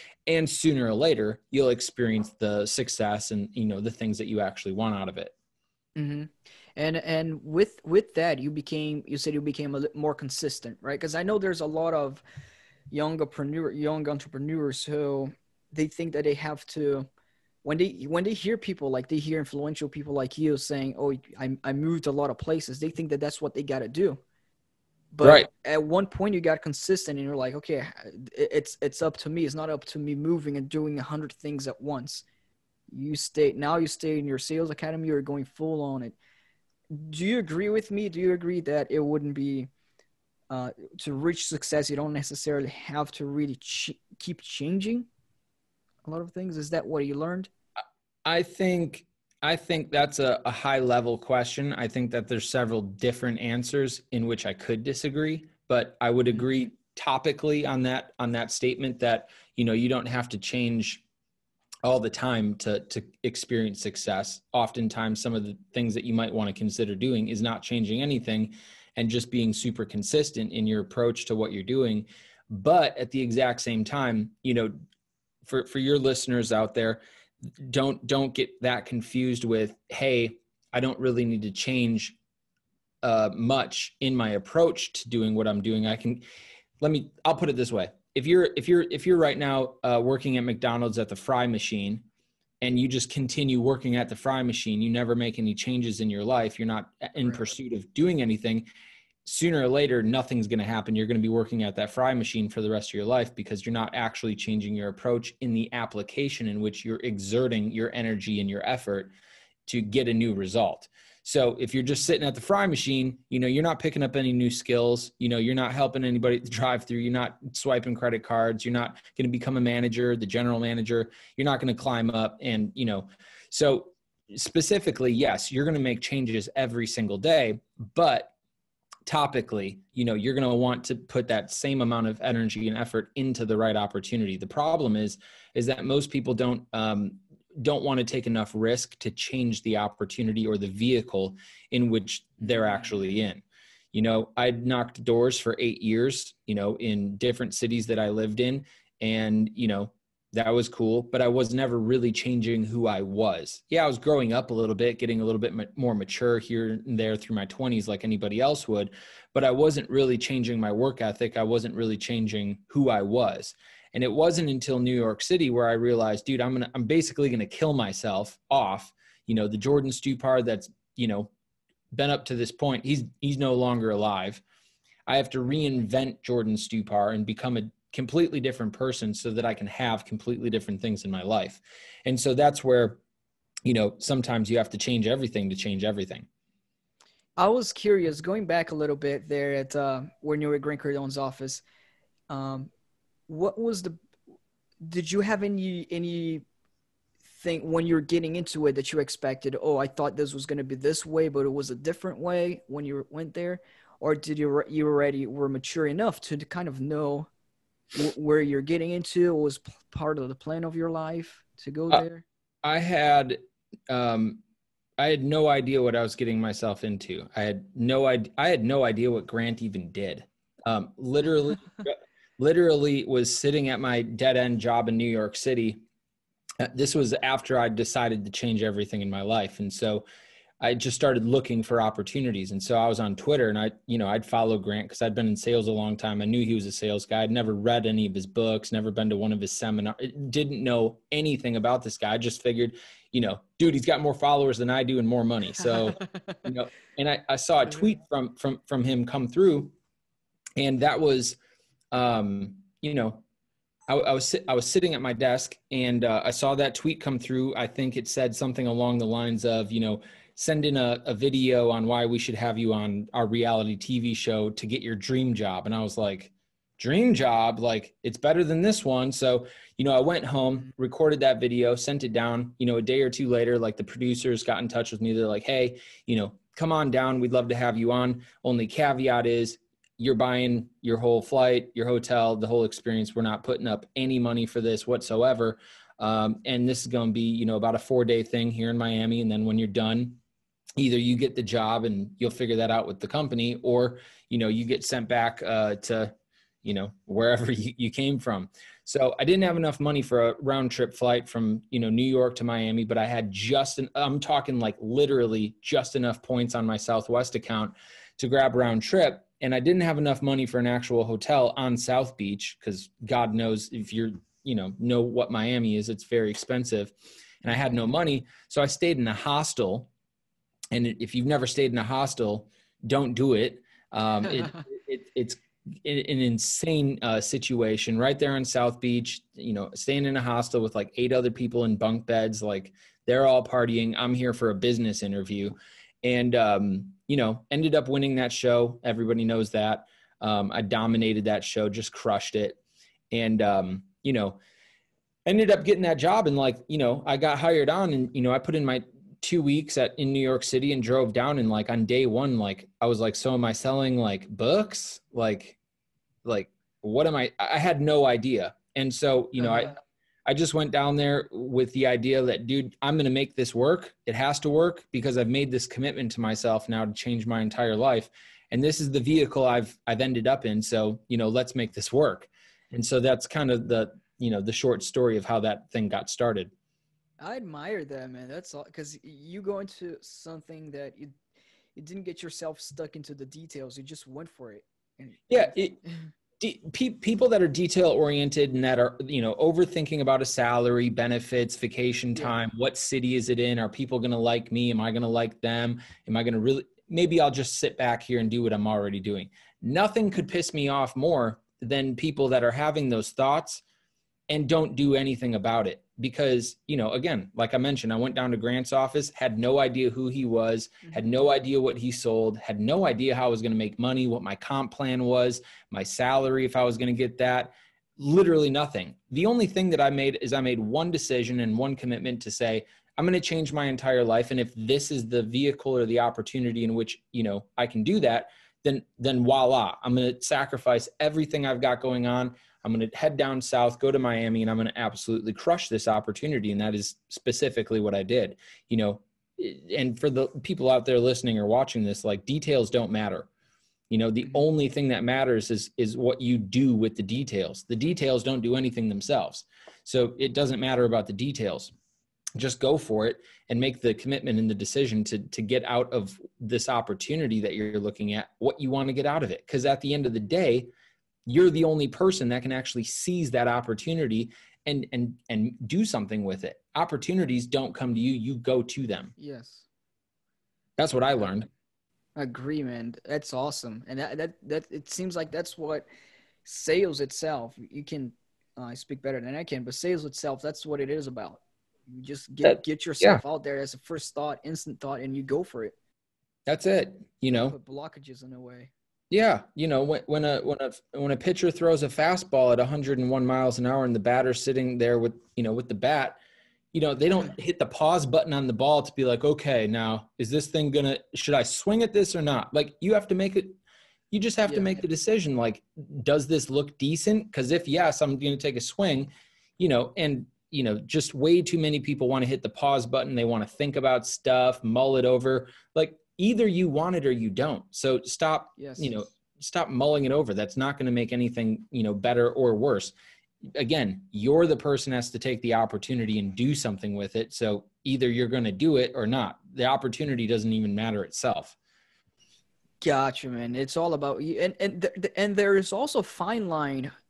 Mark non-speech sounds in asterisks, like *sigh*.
and sooner or later, you'll experience the success and you know the things that you actually want out of it. Mm-hmm. And and with with that, you became you said you became a little more consistent, right? Because I know there's a lot of young entrepreneur young entrepreneurs who they think that they have to when they when they hear people like they hear influential people like you saying oh i, I moved a lot of places they think that that's what they got to do. But right. at one point you got consistent and you're like okay it's it's up to me. It's not up to me moving and doing a hundred things at once. You stay now you stay in your sales academy you're going full on it. Do you agree with me? Do you agree that it wouldn't be uh, to reach success you don't necessarily have to really ch- keep changing a lot of things? Is that what you learned? I think I think that's a, a, high level question. I think that there's several different answers in which I could disagree, but I would mm-hmm. agree topically on that on that statement that you know you don't have to change all the time to to experience success. Oftentimes, some of the things that you might want to consider doing is not changing anything and just being super consistent in your approach to what you're doing. But at the exact same time, you know, for for your listeners out there don't don't get that confused with hey i don't really need to change uh, much in my approach to doing what i'm doing. I can let me i'll put it this way. If you're if you're if you're right now uh, working at mcdonald's at the fry machine and you just continue working at the fry machine you never make any changes in your life you're not in pursuit of doing anything sooner or later nothing's going to happen. You're going to be working at that fry machine for the rest of your life because you're not actually changing your approach in the application in which you're exerting your energy and your effort to get a new result. So if you're just sitting at the fry machine you know you're not picking up any new skills. You know you're not helping anybody *laughs* drive through. You're not swiping credit cards. You're not going to become a manager the general manager. You're not going to climb up and you know so specifically yes you're going to make changes every single day but topically you know you're going to want to put that same amount of energy and effort into the right opportunity. The problem is is that most people don't um, don't want to take enough risk to change the opportunity or the vehicle in which they're actually in. You know i'd knocked doors for eight years you know in different cities that i lived in and you know that was cool but i was never really changing who i was. Yeah i was growing up a little bit getting a little bit more mature here and there through my 20s like anybody else would but i wasn't really changing my work ethic. I wasn't really changing who i was. And it wasn't until new york city where i realized dude i'm gonna i'm basically gonna kill myself off you know the jordan stupar that's you know been up to this point. He's he's no longer alive. I have to reinvent jordan stupar and become a completely different person so that I can have completely different things in my life. And so that's where, you know, sometimes you have to change everything to change everything. I was curious, going back a little bit there at uh, when you were at Grant Cardone's office, um, what was the, did you have any, any thing when you're getting into it that you expected, oh, I thought this was going to be this way, but it was a different way when you went there? Or did you, you already were mature enough to kind of know where you're getting into was part of the plan of your life to go uh, there? Uh, I had um, I had no idea what I was getting myself into. I had no idea. I had no idea what Grant even did. Um, literally, *laughs* literally was sitting at my dead end job in New York City. Uh, this was after I decided to change everything in my life, and so I just started looking for opportunities. And so I was on Twitter and I, you know, I'd follow Grant because I'd been in sales a long time. I knew he was a sales guy. I'd never read any of his books, never been to one of his seminars, didn't know anything about this guy. I just figured, you know, dude, he's got more followers than I do and more money. So, *laughs* you know, and I, I saw a tweet from, from, from him come through and that was, um, you know, I, I, was I was sitting at my desk and uh, I saw that tweet come through. I think it said something along the lines of, you know, send in a, a video on why we should have you on our reality TV show to get your dream job. And I was like, dream job? Like, it's better than this one. So, you know, I went home, recorded that video, sent it down. You know, a day or two later, like the producers got in touch with me. They're like, hey, you know, come on down. We'd love to have you on. Only caveat is you're buying your whole flight, your hotel, the whole experience. We're not putting up any money for this whatsoever. Um, and this is going to be, you know, about a four day thing here in Miami. And then when you're done, either you get the job and you'll figure that out with the company or you know you get sent back uh, to you know wherever *laughs* you, you came from. So i didn't have enough money for a round trip flight from you know new york to miami but i had just an i'm talking like literally just enough points on my southwest account to grab round trip and i didn't have enough money for an actual hotel on south beach because god knows if you're you know know what miami is it's very expensive and i had no money so i stayed in a hostel and if you've never stayed in a hostel, don't do it. Um, it, *laughs* it it's an insane uh, situation right there on South Beach. You know, staying in a hostel with like eight other people in bunk beds, like they're all partying. I'm here for a business interview, and um, you know, ended up winning that show. Everybody knows that. Um, I dominated that show, just crushed it, and um, you know, ended up getting that job. And like, you know, I got hired on, and you know, I put in my two weeks at in New York City and drove down and like on day one, like I was like, so am I selling like books? Like, like what am I? I had no idea. And so, you know, uh-huh. I, I just went down there with the idea that, dude, I'm going to make this work. It has to work because I've made this commitment to myself now to change my entire life. And this is the vehicle I've, I've ended up in. So, you know, let's make this work. And so that's kind of the, you know, the short story of how that thing got started. I admire that, man. That's all because you go into something that you you didn't get yourself stuck into the details. You just went for it. And yeah, it, *laughs* pe- people that are detail oriented and that are you know overthinking about a salary, benefits, vacation time. Yeah. What city is it in? Are people going to like me? Am I going to like them? Am I going to really? Maybe I'll just sit back here and do what I'm already doing. Nothing could piss me off more than people that are having those thoughts and don't do anything about it because you know again like i mentioned i went down to grant's office had no idea who he was mm-hmm. had no idea what he sold had no idea how i was going to make money what my comp plan was my salary if i was going to get that literally nothing the only thing that i made is i made one decision and one commitment to say i'm going to change my entire life and if this is the vehicle or the opportunity in which you know i can do that then then voila, I'm going to sacrifice everything I've got going on. I'm going to head down south, go to Miami, and I'm going to absolutely crush this opportunity. And that is specifically what I did. You know, and for the people out there listening or watching this, like details don't matter. You know, the mm-hmm. only thing that matters is is what you do with the details. The details don't do anything themselves. So it doesn't matter about the details. Just go for it and make the commitment and the decision to to get out of this opportunity that you're looking at, what you want to get out of it. Because at the end of the day, you're the only person that can actually seize that opportunity and and and do something with it. Opportunities don't come to you you go to them. Yes. That's what i learned. Agree man that's awesome. And that that, that it seems like that's what sales itself you can uh, speak better than i can but sales itself that's what it is about. You just get that, get yourself yeah. out there as a first thought instant thought and you go for it. That's it you know? put blockages in a way yeah, you know when when a when a when a pitcher throws a fastball at 101 miles an hour and the batter's sitting there with you know with the bat, you know they don't hit the pause button on the ball to be like, okay, now is this thing gonna should I swing at this or not? Like you have to make it. You just have yeah. to make the decision. Like, does this look decent? Because if yes, I'm going to take a swing. You know, and you know, just way too many people want to hit the pause button. They want to think about stuff, mull it over. Like either you want it or you don't. So stop, yes. you know, stop mulling it over. That's not going to make anything, you know, better or worse. Again, you're the person has to take the opportunity and do something with it. So either you're going to do it or not. The opportunity doesn't even matter itself. Gotcha, man. It's all about you, and and and there is also fine line